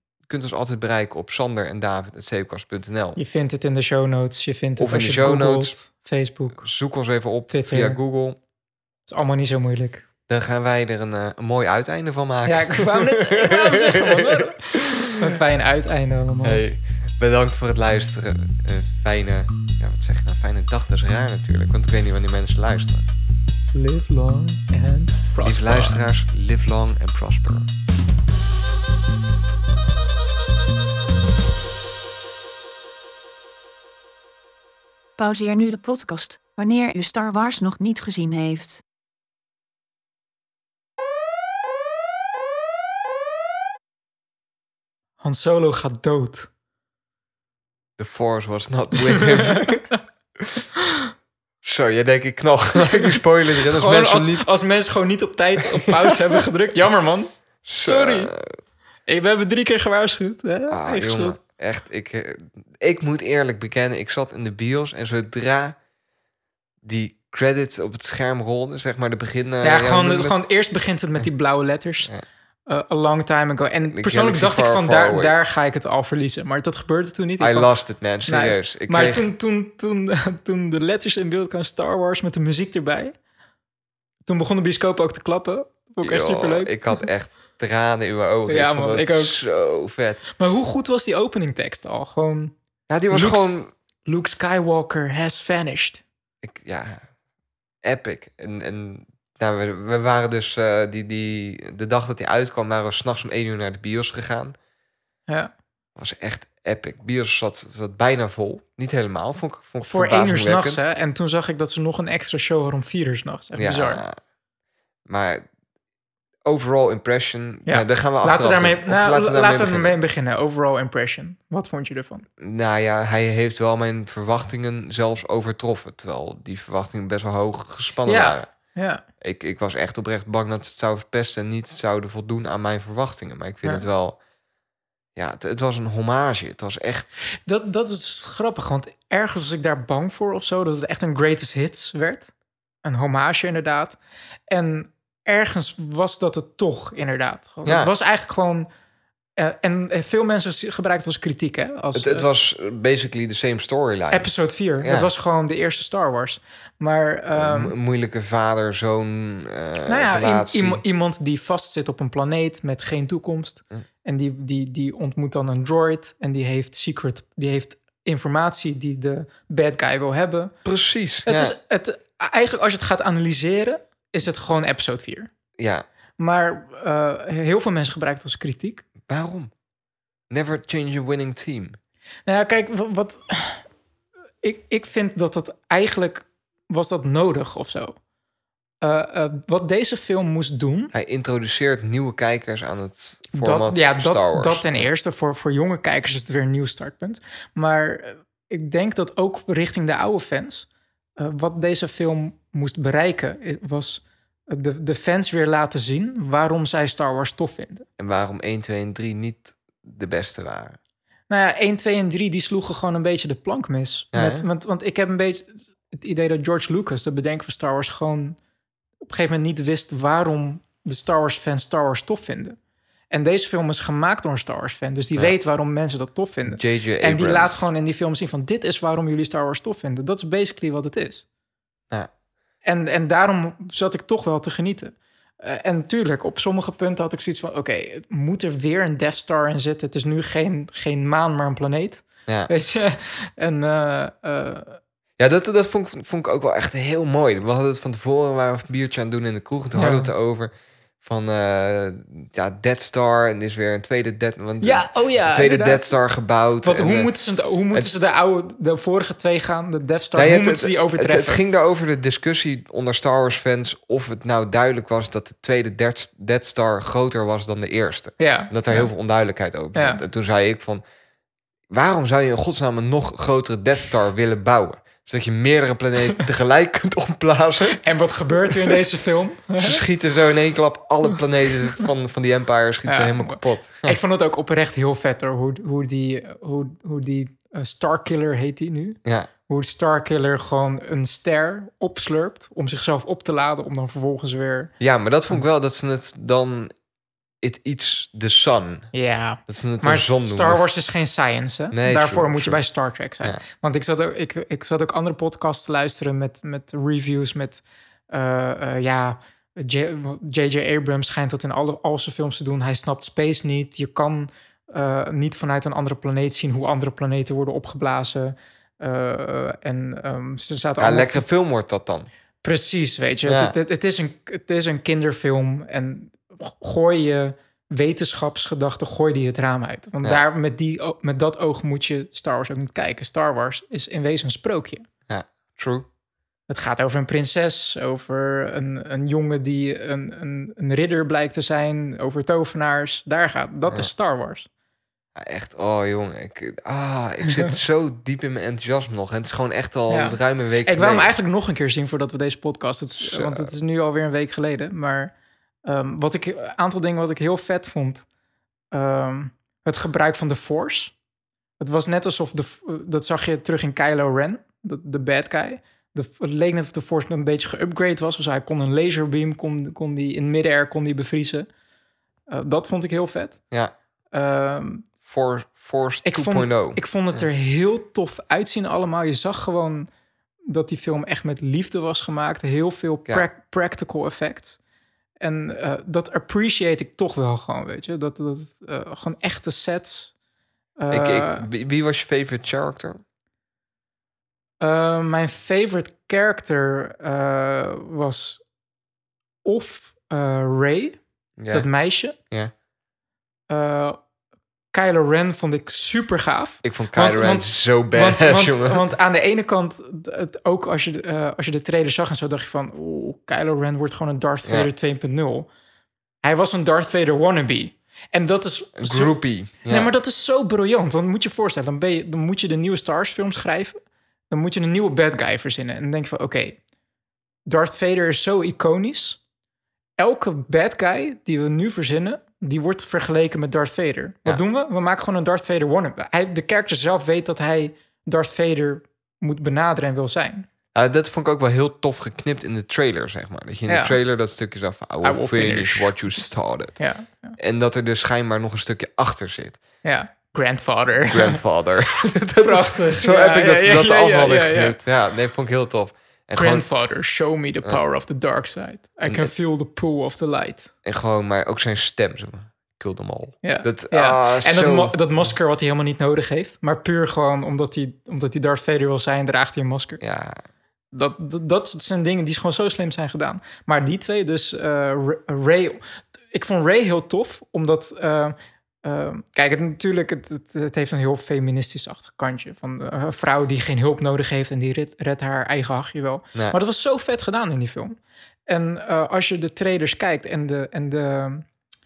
kunt ons altijd bereiken op sander en david.zeepkast.nl. Je vindt het in de show notes. Je vindt het Of in als de je het show googelt, notes. Facebook. Het Zoek ons even op Twitter. via Google. is allemaal niet zo moeilijk. Dan gaan wij er een, eh, een mooi uiteinde van maken. Ja, ik wou net ik wou zeggen, man. hoor. Een fijn uiteinde allemaal. Hey, bedankt voor het luisteren. Een fijne, ja, wat zeg je nou? Fijne dag, dat is raar natuurlijk, want ik weet niet wanneer mensen luisteren. Live long and prosper. Lieve luisteraars, live long and prosper. Pauzeer nu de podcast wanneer u Star Wars nog niet gezien heeft. Han Solo gaat dood. The force was not with him. Zo, jij denkt ik knal gelijk een spoiler erin als Gewoon mensen als, niet... als mensen gewoon niet op tijd op pauze hebben gedrukt. Jammer, man. sorry. Zo, Hey, we hebben drie keer gewaarschuwd. Hè? eh. Ah, Eigen jongen, schuld. echt. Ik, eh, ik moet eerlijk bekennen, ik zat in de bios en zodra die credits op het scherm rolden, zeg maar de begin... eh, ja, hoe gewoon, noem je dat? gewoon eerst begint het met die blauwe letters. Ja. Uh, a long time ago. En The persoonlijk galaxy dacht ik far, van far daar, away. daar ga ik het al verliezen. Maar dat gebeurde toen niet. Ik I dacht, lost it, man. nice. Serieus. Ik maar kreeg- toen, toen, toen, toen de letters in beeld kwamen, Star Wars met de muziek erbij. Toen begon de bioscoop ook te klappen. Vond ik echt Joh, superleuk. Ik had echt tranen in mijn ogen. Ja, ik vond man, dat ik ook. zo vet. Maar hoe goed was die openingtekst al? Gewoon Ja, die was Luke's- gewoon... Luke Skywalker has vanished. Ik, ja, epic. En, en nou, we, we waren dus... eh, die, die, de dag dat die uitkwam, waren we s'nachts om 1 uur naar de bios gegaan. Ja. was echt epic. Bios zat, zat bijna vol. Niet helemaal, vond ik vond ik Voor één uur s'nachts, verbazingwekkend. hè. En toen zag ik dat ze nog een extra show hadden om vier uur s'nachts. Echt bizar. Ja, maar overall impression... Ja. Ja. daar gaan we Laten we achteraf daarmee, doen. Of nou, laten we daarmee beginnen. beginnen. Overall impression. Wat vond je ervan? Nou ja, hij heeft wel mijn verwachtingen zelfs overtroffen. Terwijl die verwachtingen best wel hoog gespannen Ja. waren. Ja, Ik, ik was echt oprecht bang dat ze het zou verpesten... en niet zouden voldoen aan mijn verwachtingen. Maar ik vind Ja. het wel... Ja, het, het was een hommage. Het was echt... dat, dat is grappig, want ergens was ik daar bang voor of zo, dat het echt een greatest hits werd. Een hommage inderdaad. En ergens was dat het toch inderdaad. Gewoon, Ja. Het was eigenlijk gewoon... eh, en eh, veel mensen z- gebruiken het als kritiek, hè? Als, Het, het eh, was eh, basically the same storyline. Episode 4. Ja. Het was gewoon de eerste Star Wars. Maar ehm, Een moeilijke vader, zoon, eh nou ja, i- relatie. iem- iemand die vastzit op een planeet met geen toekomst. Ja. En die, die, die ontmoet dan een droid. En die heeft secret. Die heeft informatie die de bad guy wil hebben. Precies, Het ja. is, het, eigenlijk, als je het gaat analyseren, is het gewoon episode 4. ja. Maar eh, heel veel mensen gebruiken het als kritiek. Waarom? Never change a winning team. Nou ja, kijk, wa- wat. Ik, ik vind dat dat eigenlijk. was dat nodig of zo. Eh, eh, wat deze film moest doen. Hij introduceert nieuwe kijkers aan het format Dat, ja, Star dat, Wars. dat ten eerste. Voor, voor jonge kijkers is het weer een nieuw startpunt. Maar eh, ik denk dat ook richting de oude fans. eh, wat deze film moest bereiken. eh, was de, de fans weer laten zien. waarom zij Star Wars tof vinden. En waarom 1, 2 en 3 niet de beste waren. Nou ja, 1, 2 en 3 die sloegen gewoon een beetje de plank mis. Ja, Met- hè? want, want ik heb een beetje het idee dat George Lucas, de bedenker van Star Wars, gewoon op een gegeven moment niet wist waarom de Star Wars fans Star Wars tof vinden. En deze film is gemaakt door een Star Wars fan, dus die weet waarom mensen dat tof vinden. J.J. Abrams. En die laat gewoon in die film zien van dit is waarom jullie Star Wars tof vinden. Dat is basically wat het is. Ja. En, en daarom zat ik toch wel te genieten. Eh, en natuurlijk, op sommige punten had ik zoiets van... oké, het moet er weer een Death Star in zitten? Het is nu geen, geen maan, maar een planeet. Ja, Weet je? En eh, eh, ja dat, dat vond, ik- vond ik ook wel echt heel mooi. We hadden het van tevoren, we waren een biertje aan het doen in de kroeg. En toen Ja. hadden we het erover van eh, ja, Dead Star. En er is weer een tweede Dead... Want ja, oh ja, een tweede inderdaad. Dead Star gebouwd. Want en, hoe eh, moeten, ze, het- hoe moeten het- ze de, oude, de vorige twee gaan, de Death Star, Nou ja, hoe het- moeten ze het- die overtreffen? Het, het ging daarover de discussie onder Star Wars fans... of het nou duidelijk was dat de tweede Death- Death Star groter was dan de eerste. ja. Dat er heel veel onduidelijkheid over Ja. zat. En toen zei ik van... waarom zou je in godsnaam een nog grotere Death Star willen bouwen? Zodat je meerdere planeten tegelijk kunt opblazen. En wat gebeurt er in deze film? Ze schieten zo in één klap alle planeten van, van die Empire schieten ze Ja. helemaal kapot. Ik vond het ook oprecht heel vet hoor. Hoe, hoe die, hoe, hoe die eh, Starkiller heet die nu. Ja, Hoe Starkiller gewoon een ster opslurpt om zichzelf op te laden. Om dan vervolgens weer. ja maar dat vond ik wel dat ze het dan It Eats the Sun. Ja. Dat ze het Maar een zon noemen. Star Wars is geen science, hè? Nee, Daarvoor true, moet je true. bij Star Trek zijn. Ja. Want ik zat, ook, ik, ik zat ook andere podcasts te luisteren met, met reviews met... eh, eh, ja, J- J.J. Abrams schijnt dat in alle, al zijn films te doen. Hij snapt space niet. Je kan eh, niet vanuit een andere planeet zien hoe andere planeten worden opgeblazen. Eh, en ehm, ze zaten Ja, allemaal- lekkere film wordt dat dan. Precies, weet je. Ja. Het, het, het is een, het is een kinderfilm en g- gooi je wetenschapsgedachten, gooi die het raam uit. Want Ja. daar, met, die, o- met dat oog moet je Star Wars ook niet kijken. Star Wars is in wezen een sprookje. True. Het gaat over een prinses, over een, een jongen die een, een, een ridder blijkt te zijn, over tovenaars. Daar gaat, dat Ja. is Star Wars. Ja, echt, oh jongen. Ik, ah, ik zit zo diep in mijn enthousiasme nog. En het is gewoon echt al Ja. ruim een week Ik wil hem geleden. eigenlijk nog een keer zien voordat we deze podcast... Het, Zo. want het is nu alweer een week geleden. Maar ehm, wat ik, een aantal dingen wat ik heel vet vond. ehm, het gebruik van de Force. Het was net alsof... De, dat zag je terug in Kylo Ren, de, de bad guy. De, het leek net of de Force een beetje geüpgrade was. Dus hij kon een laserbeam, kon, kon die in midair kon die bevriezen. Eh, dat vond ik heel vet. Ja, Ehm, For, Force oh. 2.0. ik vond, ik vond het er heel tof uitzien allemaal. Je zag gewoon dat die film echt met liefde was gemaakt. Heel veel Ja. prac- practical effects. En eh, dat appreciate ik toch wel gewoon, weet je. Dat, dat eh, gewoon echte sets. Eh, Ik- ik- wie- wie was je favorite character? eh, mijn favorite character eh, was of eh Ray. Ja. dat meisje. Ja. Eh, Kylo Ren vond ik super gaaf. Ik vond Kylo Want- Ren want- zo Want, badass, want, jongen. want aan de ene kant, het, ook als je, de- eh, als je de trailer zag en zo, dacht je van... Oeh, Kylo Ren wordt gewoon een Darth Ja. Vader 2.0. Hij was een Darth Vader wannabe. En dat is... Een zo- groupie. Ja. Nee, maar dat is zo briljant. Want moet je je voorstellen, dan, ben je, dan moet je de nieuwe Stars film schrijven. Dan moet je een nieuwe bad guy verzinnen. En dan denk je van, oké, Darth Vader is zo iconisch. Elke bad guy die we nu verzinnen, die wordt vergeleken met Darth Vader. Wat Ja. doen we? We maken gewoon een Darth Vader wannabe. Hij, de character zelf weet dat hij Darth Vader moet benaderen en wil zijn. Ah, dat vond ik ook wel heel tof geknipt in de trailer, zeg maar. Dat je in Ja. de trailer dat stukje zag van... I will, I will finish. finish. what you started. Ja, En dat er dus schijnbaar nog een stukje achter zit. ja. Grandfather. Grandfather. dat Prachtig. Zo Ja, heb ik dat ja, ze ja, dat ja, af ja, hadden ja, ja. geknipt. Ja. nee, vond ik heel tof. En gewoon, Grandfather, show me the power of the dark side. I can feel the pull of the light. en gewoon, maar ook zijn stem, zeg maar. Kill them all. Ja. Dat, ja. ah, en zo- dat, ma- dat masker wat hij helemaal niet nodig heeft. Maar puur gewoon omdat hij, omdat hij Darth Vader wil zijn, draagt hij een masker. Ja, Dat, dat, dat zijn dingen die gewoon zo slim zijn gedaan. Maar die twee, dus eh, Ra- Ray. Ik vond Ray heel tof, omdat. eh, eh, kijk, het, natuurlijk, het, het, het heeft een heel feministisch-achtig kantje. Van eh, een vrouw die geen hulp nodig heeft en die red, redt haar eigen hachje wel. Ja. Maar dat was zo vet gedaan in die film. En eh, als je de trailers kijkt en de, en de,